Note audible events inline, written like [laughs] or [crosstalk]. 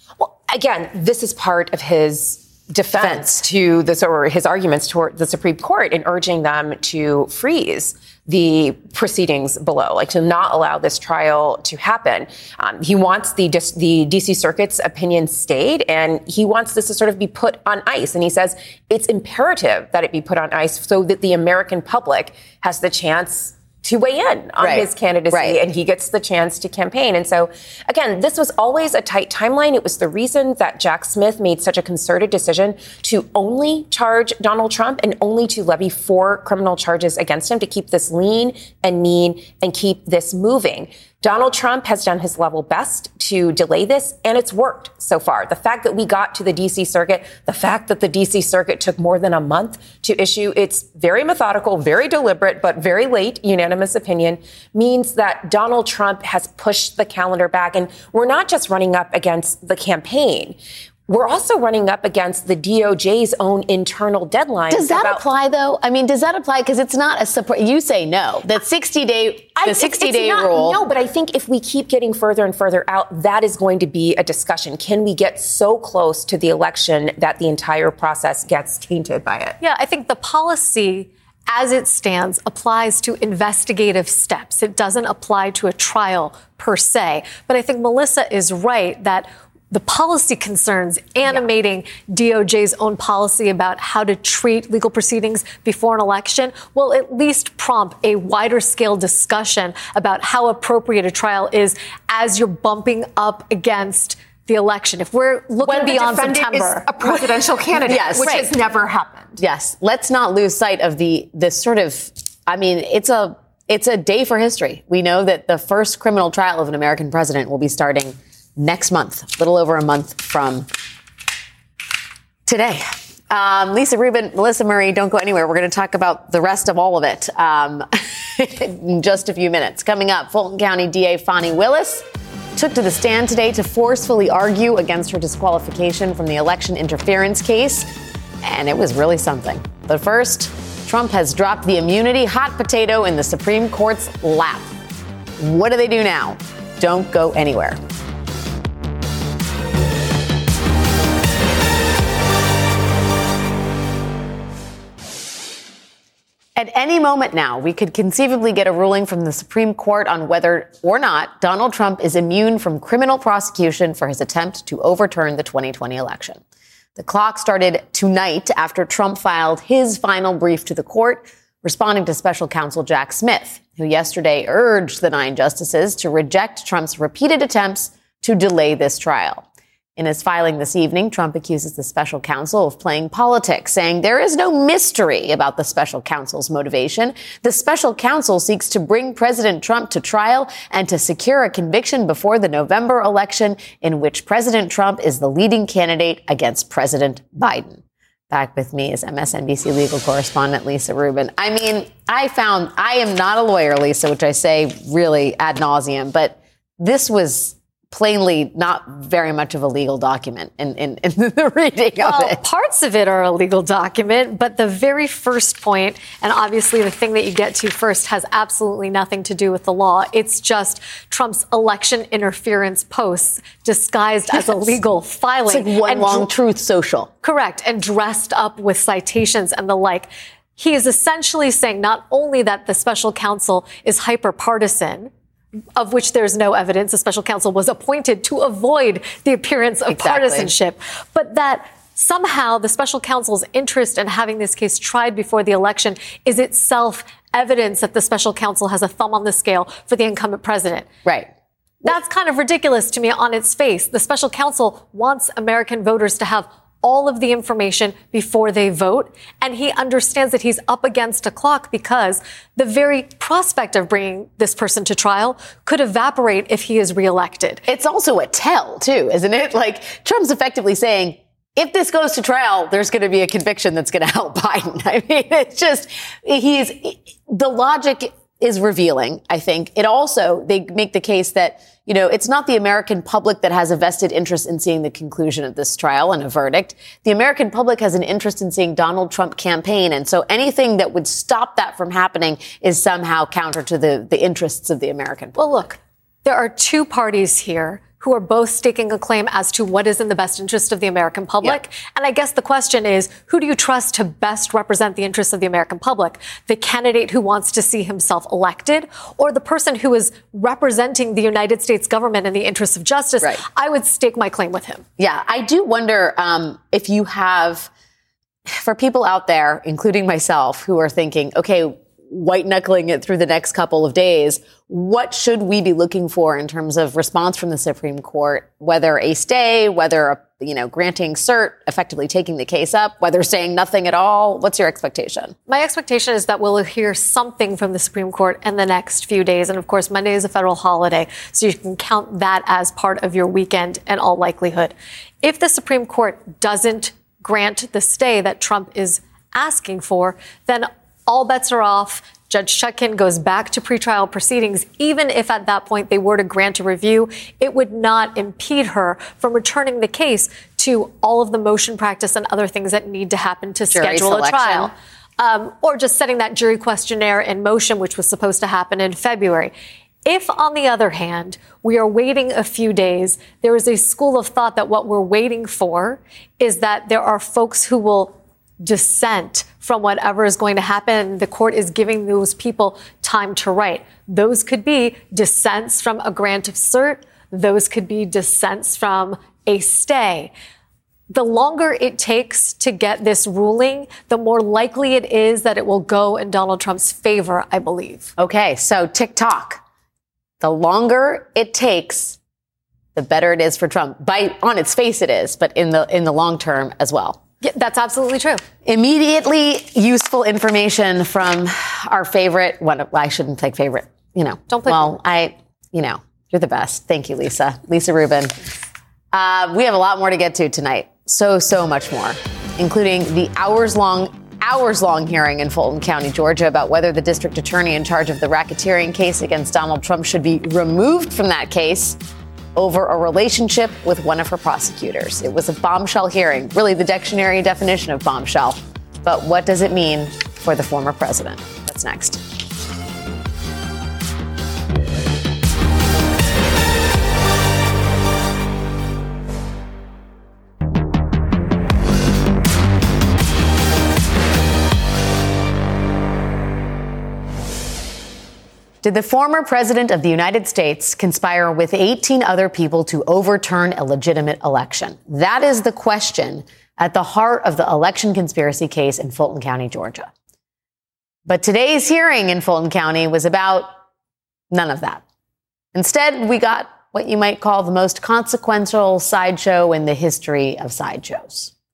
Well, again, this is part of his defense to this or his arguments toward the Supreme Court in urging them to freeze the proceedings below, like to not allow this trial to happen. Um, he wants the the DC Circuit's opinion stayed, and he wants this to sort of be put on ice. And he says it's imperative that it be put on ice so that the American public has the chance to weigh in on right. his candidacy right. and he gets the chance to campaign. And so, again, this was always a tight timeline. It was the reason that Jack Smith made such a concerted decision to only charge Donald Trump and only to levy four criminal charges against him to keep this lean and mean and keep this moving. Donald Trump has done his level best to delay this, and it's worked so far. The fact that we got to the DC circuit, the fact that the DC circuit took more than a month to issue its very methodical, very deliberate, but very late unanimous opinion means that Donald Trump has pushed the calendar back. And we're not just running up against the campaign. We're also running up against the DOJ's own internal deadline. Does that about- apply though? I mean, does that apply? Because it's not a support. You say no. That 60 day, the 60 day not, rule. No, but I think if we keep getting further and further out, that is going to be a discussion. Can we get so close to the election that the entire process gets tainted by it? Yeah, I think the policy as it stands applies to investigative steps. It doesn't apply to a trial per se. But I think Melissa is right that the policy concerns animating yeah. DOJ's own policy about how to treat legal proceedings before an election will at least prompt a wider scale discussion about how appropriate a trial is as you're bumping up against the election. If we're looking when beyond September, a presidential [laughs] candidate, yes, which right. has never happened. Yes, let's not lose sight of the this sort of. I mean, it's a it's a day for history. We know that the first criminal trial of an American president will be starting next month, a little over a month from today. Um, Lisa Rubin, Melissa Murray, don't go anywhere. We're going to talk about the rest of all of it um, [laughs] in just a few minutes. Coming up, Fulton County DA Fani Willis took to the stand today to forcefully argue against her disqualification from the election interference case, and it was really something. But first, Trump has dropped the immunity hot potato in the Supreme Court's lap. What do they do now? Don't go anywhere. At any moment now, we could conceivably get a ruling from the Supreme Court on whether or not Donald Trump is immune from criminal prosecution for his attempt to overturn the 2020 election. The clock started tonight after Trump filed his final brief to the court, responding to special counsel Jack Smith, who yesterday urged the nine justices to reject Trump's repeated attempts to delay this trial. In his filing this evening, Trump accuses the special counsel of playing politics, saying there is no mystery about the special counsel's motivation. The special counsel seeks to bring President Trump to trial and to secure a conviction before the November election in which President Trump is the leading candidate against President Biden. Back with me is MSNBC legal correspondent Lisa Rubin. I mean, I found I am not a lawyer, Lisa, which I say really ad nauseum, but this was plainly not very much of a legal document in, in, [laughs] in the reading well, of it. Parts of it are a legal document, but the very first point, and obviously the thing that you get to first, has absolutely nothing to do with the law. It's just Trump's election interference posts disguised yes. as a legal filing. It's like one long truth social. Correct. And dressed up with citations and the like. He is essentially saying not only that the special counsel is hyper partisan, of which there's no evidence. A special counsel was appointed to avoid the appearance of exactly. partisanship, but that somehow the special counsel's interest in having this case tried before the election is itself evidence that the special counsel has a thumb on the scale for the incumbent president. Right. That's kind of ridiculous to me on its face. The special counsel wants American voters to have all of the information before they vote. And he understands that he's up against a clock because the very prospect of bringing this person to trial could evaporate if he is reelected. It's also a tell, too, isn't it? Like Trump's effectively saying, if this goes to trial, there's going to be a conviction that's going to help [laughs] Biden. I mean, it's just, he's, the logic is revealing, I think. It also, they make the case that, you know, it's not the American public that has a vested interest in seeing the conclusion of this trial and a verdict. The American public has an interest in seeing Donald Trump campaign. And so anything that would stop that from happening is somehow counter to the, the interests of the American public. Well, look, there are two parties here who are both staking a claim as to what is in the best interest of the American public. Yeah. And I guess the question is, who do you trust to best represent the interests of the American public? The candidate who wants to see himself elected or the person who is representing the United States government in the interests of justice? Right. I would stake my claim with him. Yeah, I do wonder um, if you have, for people out there, including myself, who are thinking, okay, white knuckling it through the next couple of days. What should we be looking for in terms of response from the Supreme Court, whether a stay, whether, you know, granting cert, effectively taking the case up, whether saying nothing at all? What's your expectation? My expectation is that we'll hear something from the Supreme Court in the next few days. And of course, Monday is a federal holiday, so you can count that as part of your weekend in all likelihood. If the Supreme Court doesn't grant the stay that Trump is asking for, then all bets are off. Judge Chutkan goes back to pretrial proceedings. Even if at that point they were to grant a review, it would not impede her from returning the case to all of the motion practice and other things that need to happen to Jury schedule selection. a trial. Um, or just setting that jury questionnaire in motion, which was supposed to happen in February. If, on the other hand, we are waiting a few days, there is a school of thought that what we're waiting for is that there are folks who will dissent from whatever is going to happen. The court is giving those people time to write. Those could be dissents from a grant of cert. Those could be dissents from a stay. The longer it takes to get this ruling, the more likely it is that it will go in Donald Trump's favor, I believe. Okay, so tick tock. The longer it takes, the better it is for Trump. By on its face it is, but in the in the long term as well. Yeah, that's absolutely true. Immediately useful information from our favorite. What well, I shouldn't take favorite. You know, don't. play. Well, I. You know, you're the best. Thank you, Lisa. Lisa Rubin. Uh, we have a lot more to get to tonight. So so much more, including the hours long. Hours long hearing in Fulton County, Georgia, about whether the district attorney in charge of the racketeering case against Donald Trump should be removed from that case over a relationship with one of her prosecutors. It was a bombshell hearing, really the dictionary definition of bombshell. But what does it mean for the former president? That's next. Did the former president of the United States conspire with 18 other people to overturn a legitimate election? That is the question at the heart of the election conspiracy case in Fulton County, Georgia. But today's hearing in Fulton County was about none of that. Instead, we got what you might call the most consequential sideshow in the history of sideshows.